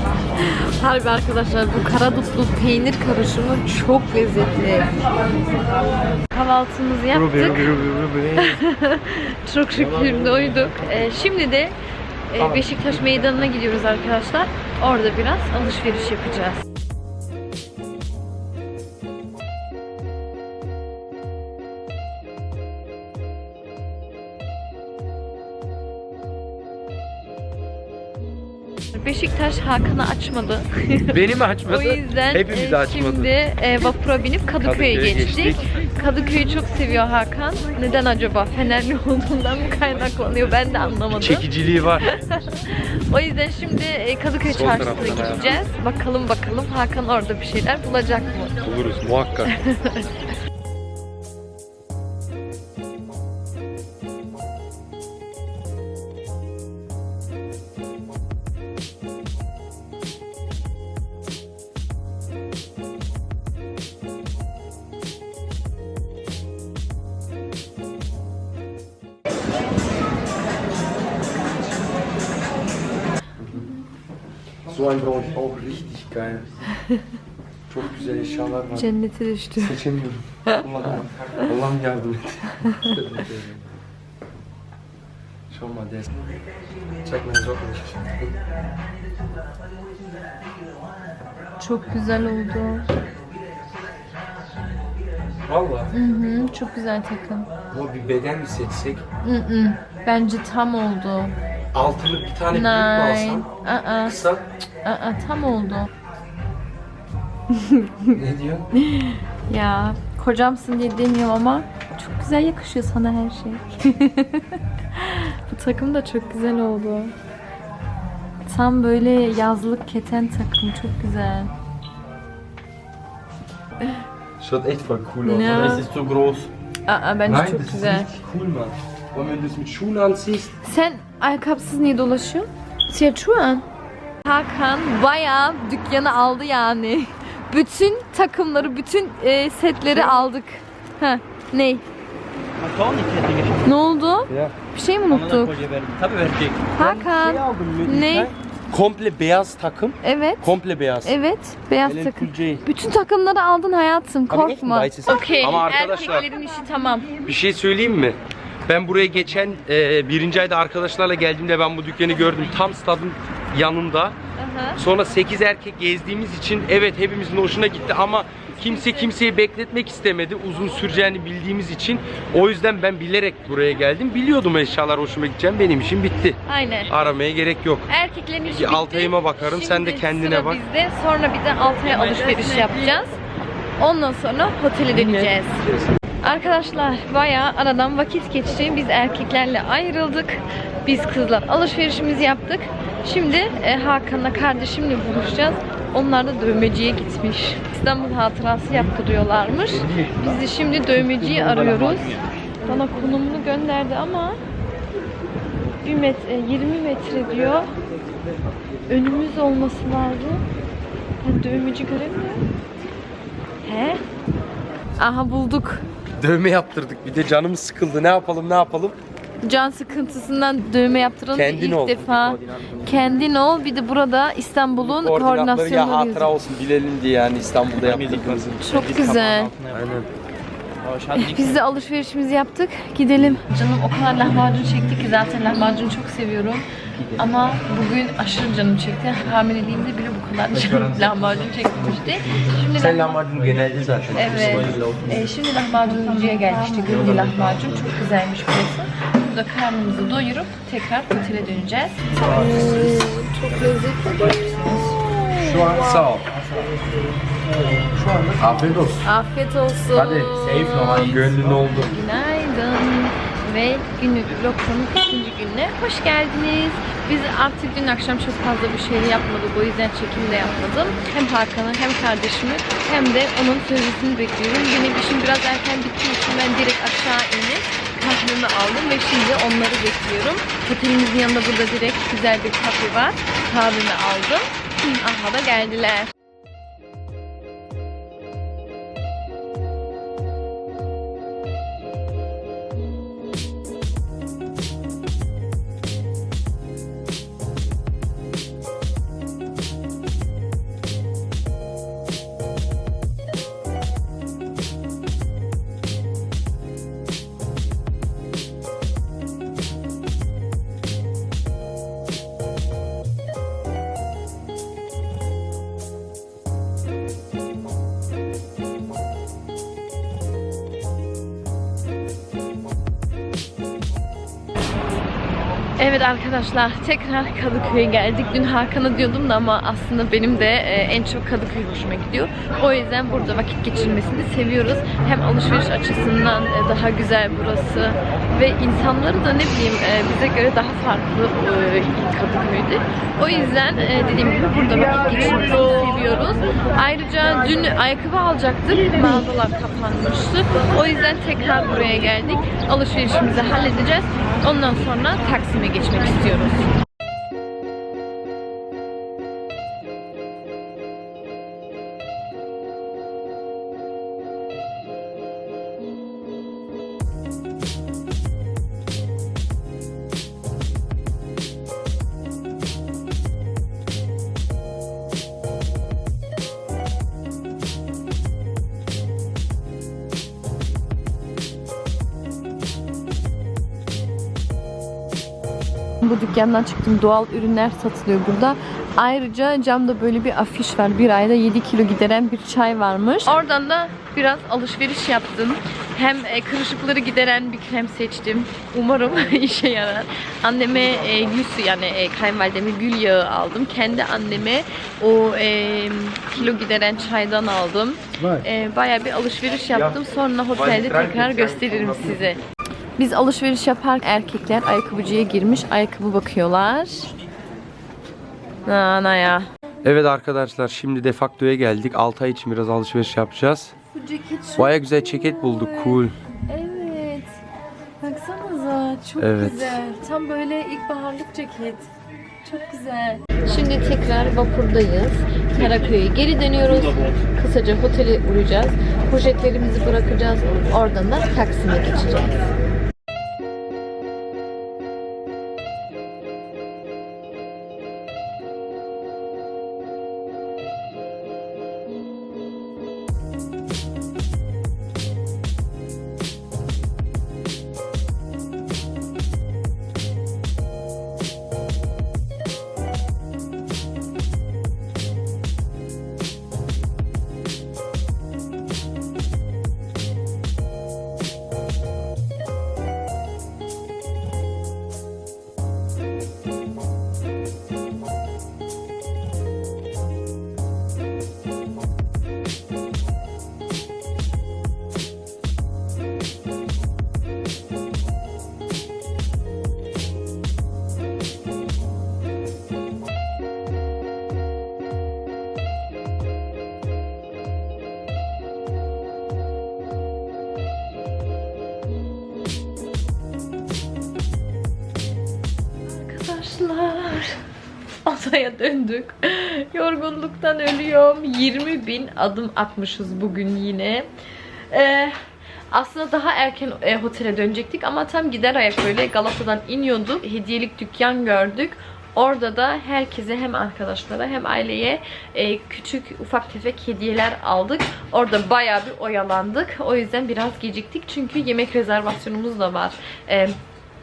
Harbi arkadaşlar bu karadutlu peynir karışımı çok lezzetli. Kahvaltımızı yaptık. Çok şükür doyduk. Ee, şimdi de e, Beşiktaş Meydanı'na gidiyoruz arkadaşlar. Orada biraz alışveriş yapacağız. Beşiktaş Hakan'ı açmadı. Beni mi açmadı? O yüzden Hepimizi e, açmadı. şimdi e, vapura binip Kadıköy'e Kadıköy'e geçtik. geçtik. Kadıköy'ü çok seviyor Hakan. Neden acaba? Fenerli olduğundan mı kaynaklanıyor? Ben de anlamadım. Çekiciliği var. O yüzden şimdi e, Kadıköy Sol çarşısına taraftan gideceğiz. Bakalım bakalım Hakan orada bir şeyler bulacak mı? Buluruz muhakkak. richtig geil. Çok güzel eşyalar var. Cennete düştü. Seçemiyorum. Allah'ım, Allah'ım yardım et. Zeig meine Socken nicht. Çok güzel oldu. Valla. Hı hı, çok güzel takım. Ama bir beden mi seçsek? Hı hı. Bence tam oldu. Altılı bir tane büyük mü Nine. alsam? Aa, Kısa. aa, tam oldu. Ne diyorsun? Ya kocamsın diye demiyorum ama çok güzel yakışıyor sana her şey. Bu takım da çok güzel oldu. Tam böyle yazlık keten takım çok güzel. Schaut echt voll cool aus. Ja. Aber es ist zu groß. Aa bence Nein, çok ist güzel. richtig cool, Mann. Und wenn du es mit Schuhen anziehst, Sen ayakkabısız niye dolaşıyorsun? Sen şu an. Hakan bayağı dükkanı aldı yani. Bütün takımları, bütün e, setleri aldık. Ha, ne? Tamam kete geçelim. Ne oldu? Ja. Bir şey mi unuttuk? verdim. Tabii verecek. Hakan. Ne? komple beyaz takım. Evet. Komple beyaz. Evet. Beyaz LL takım. J. Bütün takımları aldın hayatım. Korkma. Okey. Ama arkadaşlar- Erkeklerin işi tamam. Bir şey söyleyeyim mi? Ben buraya geçen e, birinci ayda arkadaşlarla geldiğimde ben bu dükkanı gördüm. Tam stadın yanında. Sonra 8 erkek gezdiğimiz için evet hepimizin hoşuna gitti ama kimse kimseyi bekletmek istemedi uzun süreceğini bildiğimiz için. O yüzden ben bilerek buraya geldim. Biliyordum eşyalar hoşuma gideceğim. Benim işim bitti. Aynen. Aramaya gerek yok. Erkeklerin işi bitti. Altay'ıma bakarım, sen de Şimdi kendine sıra bak. bizde. Sonra bir de Altay'a alışveriş yapacağız. Ondan sonra otele döneceğiz. Arkadaşlar bayağı aradan vakit geçti. Biz erkeklerle ayrıldık. Biz kızlar alışverişimizi yaptık. Şimdi e, Hakan'la kardeşimle buluşacağız. Onlar da dövmeciye gitmiş. İstanbul hatırası yaptırıyorlarmış. Biz de şimdi dövmeciyi arıyoruz. Bana konumunu gönderdi ama 1 metre, 20 metre diyor. Önümüz olması lazım. Ben dövmeci göremiyorum. He? Aha bulduk. Dövme yaptırdık. Bir de canım sıkıldı. Ne yapalım ne yapalım? Can sıkıntısından dövme yaptıralım. Kendin ilk ol. defa. Kendin ol. Bir de burada İstanbul'un Koordinatları ya hatıra yazıyor. olsun bilelim diye yani İstanbul'da yaptık. Çok güzel. Aynen. Biz de alışverişimizi yaptık. Gidelim. Canım o kadar lahmacun çekti ki zaten lahmacunu çok seviyorum. Ama bugün aşırı canım çekti. Hamileliğimde bile bu kadar canım lahmacun çekmişti. Şimdi Sen lahma- lahmacunu genelde zaten. Evet. Ee, şimdi lahmacuncuya işte Güldi lahmacun. Çok güzelmiş burası. Burada karnımızı doyurup tekrar otele döneceğiz. çok lezzetli. Şu an sağ ol. Şu anda afiyet olsun. Afiyet olsun. Hadi gönlün oldu. Günaydın ve günlük vlog'un ikinci gününe hoş geldiniz. Biz artık dün akşam çok fazla bir şey yapmadık. O yüzden çekim de yapmadım. Hem Hakan'ı hem kardeşimi hem de onun servisini bekliyorum. Benim işim biraz erken bittiği için ben direkt aşağı indim. Kahvemi aldım ve şimdi onları bekliyorum. Otelimizin yanında burada direkt güzel bir kafe var. Kahvemi aldım. Aha da geldiler. Evet arkadaşlar tekrar Kadıköy'e geldik. Dün Hakan'a diyordum da ama aslında benim de e, en çok Kadıköy hoşuma gidiyor. O yüzden burada vakit geçirmesini seviyoruz. Hem alışveriş açısından e, daha güzel burası ve insanları da ne bileyim e, bize göre daha farklı Kadıköy'de. O yüzden dediğim gibi burada vakit geçirmesini seviyoruz. Ayrıca dün ayakkabı alacaktık. Mağazalar kapanmıştı. O yüzden tekrar buraya geldik. Alışverişimizi halledeceğiz. Ondan sonra Taksim'e 600 euros. Bu dükkandan çıktım. Doğal ürünler satılıyor burada. Ayrıca camda böyle bir afiş var. Bir ayda 7 kilo gideren bir çay varmış. Oradan da biraz alışveriş yaptım. Hem e, kırışıkları gideren bir krem seçtim. Umarım işe yarar. Anneme e, gül suyu yani e, kayınvalideme gül yağı aldım. Kendi anneme o e, kilo gideren çaydan aldım. E, Baya bir alışveriş yaptım. Sonra otelde tekrar gösteririm size. Biz alışveriş yaparken erkekler ayakkabıcıya girmiş. Ayakkabı bakıyorlar. Ana ya. Evet arkadaşlar şimdi defaktoya geldik. 6 ay için biraz alışveriş yapacağız. Bu ceket Baya güzel ceket bulduk. Cool. Evet. Baksanıza çok Evet. güzel. Tam böyle ilkbaharlık ceket. Çok güzel. Şimdi tekrar vapurdayız. Karaköy'e geri dönüyoruz. Kısaca otele uğrayacağız. Poşetlerimizi bırakacağız. Oradan da Taksim'e geçeceğiz. Döndük. Yorgunluktan ölüyorum. 20 bin adım atmışız bugün yine. Ee, aslında daha erken e, otele dönecektik ama tam gider ayak böyle Galata'dan iniyorduk. Hediyelik dükkan gördük. Orada da herkese hem arkadaşlara hem aileye e, küçük ufak tefek hediyeler aldık. Orada bayağı bir oyalandık. O yüzden biraz geciktik. Çünkü yemek rezervasyonumuz da var. E,